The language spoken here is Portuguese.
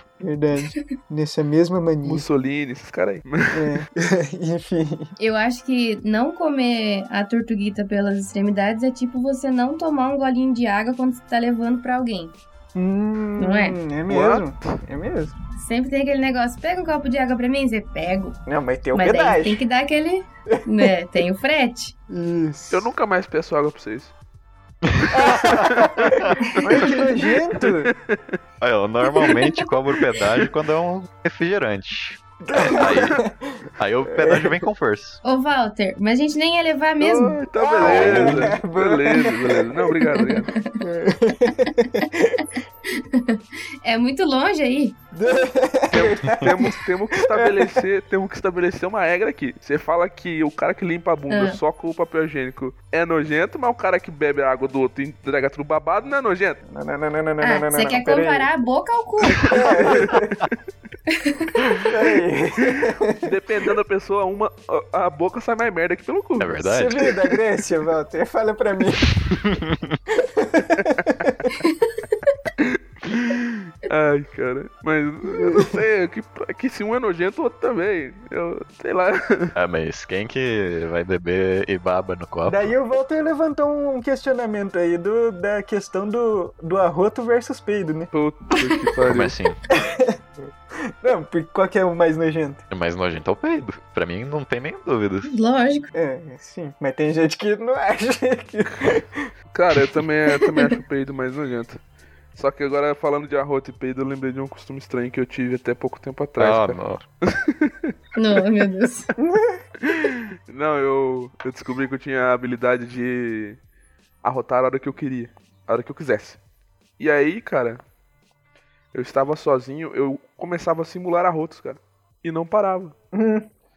Verdade. Nessa mesma mania. Mussolini, esses caras aí. É. Enfim. Eu acho que não comer a tortuguita pelas extremidades é tipo você não tomar um golinho de água quando você tá levando pra alguém. Hum, Não é? É mesmo. É mesmo. Sempre tem aquele negócio, pega um copo de água pra mim, você pega. Não, mas tem É o Mas daí pedágio. tem que dar aquele. né, tem o frete. Isso. Eu nunca mais peço água pra vocês. Olha que nojento. Aí Eu normalmente cobro pedágio quando é um refrigerante. Aí, aí o pedágio vem com força. Ô, Walter, mas a gente nem ia levar mesmo. Ah, tá Ah, beleza. é. beleza, beleza. Não, obrigado, obrigado. É muito longe aí. Tem- temos, temos, que estabelecer, temos que estabelecer uma regra aqui. Você fala que o cara que limpa a bunda Ah. só com o papel higiênico é nojento, mas o cara que bebe a água do outro e entrega tudo babado não é nojento. Não, não, não, não, não, não, ah, não, não. você não, quer pera aí. comparar a boca ao cu. Pera aí. Dependendo da pessoa, uma, a, a boca sai mais merda que pelo cu. Você É verdade? veio da Grécia, Walter? Fala pra mim. Ai, cara. Mas eu não sei, que, que se um é nojento, o outro também. Eu sei lá. Ah, mas quem que vai beber e baba no copo? Daí o Walter levantou um questionamento aí do, da questão do, do arroto versus peido, né? Puta que pariu. Como assim? Não, porque qual que é o mais nojento? É mais nojento é o peido. Pra mim, não tem nem dúvidas. Lógico. É, sim. Mas tem gente que não acha que. Cara, eu também, eu também acho o peido mais nojento. Só que agora, falando de arroto e peido, eu lembrei de um costume estranho que eu tive até pouco tempo atrás, Ah, cara. não. Não, meu Deus. Não, eu, eu descobri que eu tinha a habilidade de arrotar a hora que eu queria, a hora que eu quisesse. E aí, cara, eu estava sozinho, eu começava a simular arrotos, cara. E não parava. Hum.